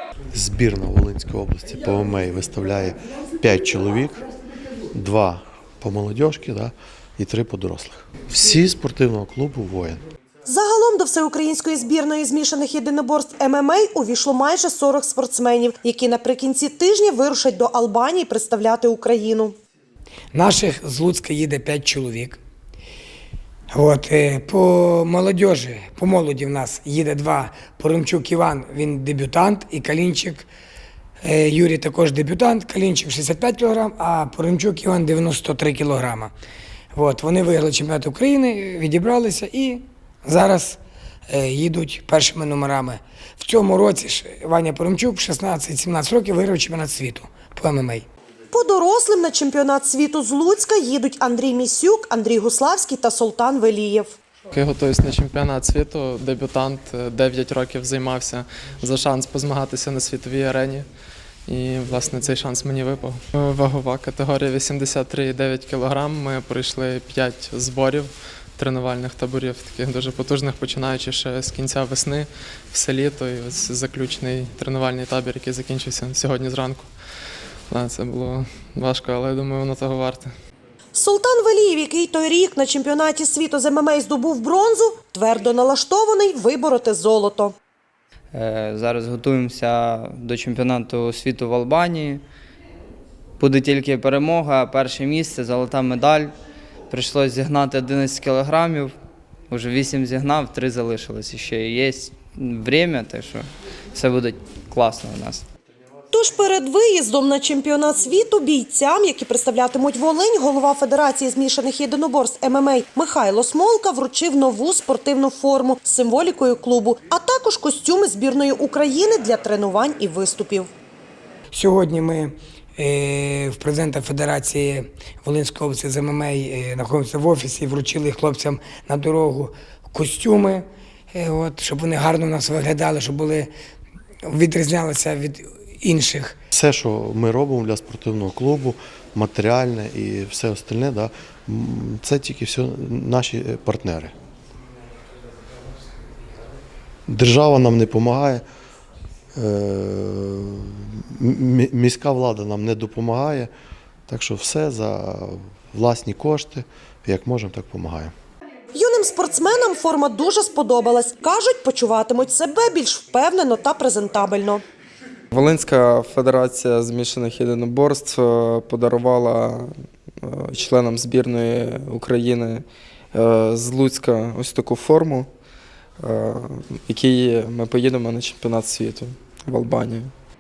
Збірна Волинської області по ММА виставляє 5 чоловік, 2 по молодіжки да, і 3 по дорослих. Всі спортивного клубу воїн. Загалом до всеукраїнської збірної змішаних єдиноборств ММА увійшло майже 40 спортсменів, які наприкінці тижня вирушать до Албанії представляти Україну. Наших з Луцька їде 5 чоловік. От, е, по молодежі, по молоді в нас їде два. Поромчук Іван, він дебютант, і Калінчик е, Юрій також дебютант. Калінчик 65 кг, а Поромчук Іван 93 кг. От, вони виграли чемпіонат України, відібралися і зараз е, їдуть першими номерами. В цьому році ж Ваня Поромчук в 16-17 років виграв чемпіонат світу по ММА. По дорослим на чемпіонат світу з Луцька їдуть Андрій Місюк, Андрій Гуславський та Султан Велієв. Я готуюсь на чемпіонат світу. Дебютант е, 9 років займався за шанс позмагатися на світовій арені. І, власне, цей шанс мені випав. Е, Вагова категорія 83,9 кг. Ми пройшли 5 зборів тренувальних таборів, таких дуже потужних, починаючи ще з кінця весни все літо. І ось заключний тренувальний табір, який закінчився сьогодні зранку. Це було важко, але я думаю, воно того варте. Султан Велієв, який той рік на чемпіонаті світу з ММА здобув бронзу, твердо налаштований вибороти золото. Е, Зараз готуємося до чемпіонату світу в Албанії. Буде тільки перемога, перше місце, золота медаль. Прийшлось зігнати 11 кілограмів. Уже 8 зігнав, 3 залишилось. І ще є время, так що все буде класно у нас. Тож перед виїздом на чемпіонат світу бійцям, які представлятимуть Волинь, голова Федерації змішаних єдиноборств ММА Михайло Смолка вручив нову спортивну форму з символікою клубу, а також костюми збірної України для тренувань і виступів. Сьогодні ми е, в президента Федерації Волинської області з ММА е, знаходимося в офісі вручили хлопцям на дорогу костюми, е, от, щоб вони гарно у нас виглядали, щоб були, відрізнялися від інших. Все, що ми робимо для спортивного клубу, матеріальне і все остальне, да, це тільки все наші е, партнери. Держава нам не допомагає, е, міська влада нам не допомагає. Так що все за власні кошти, як можемо, так допомагаємо. Юним спортсменам форма дуже сподобалась. Кажуть, почуватимуть себе більш впевнено та презентабельно. Волинська федерація змішаних єдиноборств е, подарувала е, членам збірної України е, з Луцька ось таку форму, в якій ми поїдемо на чемпіонат світу в Албанію.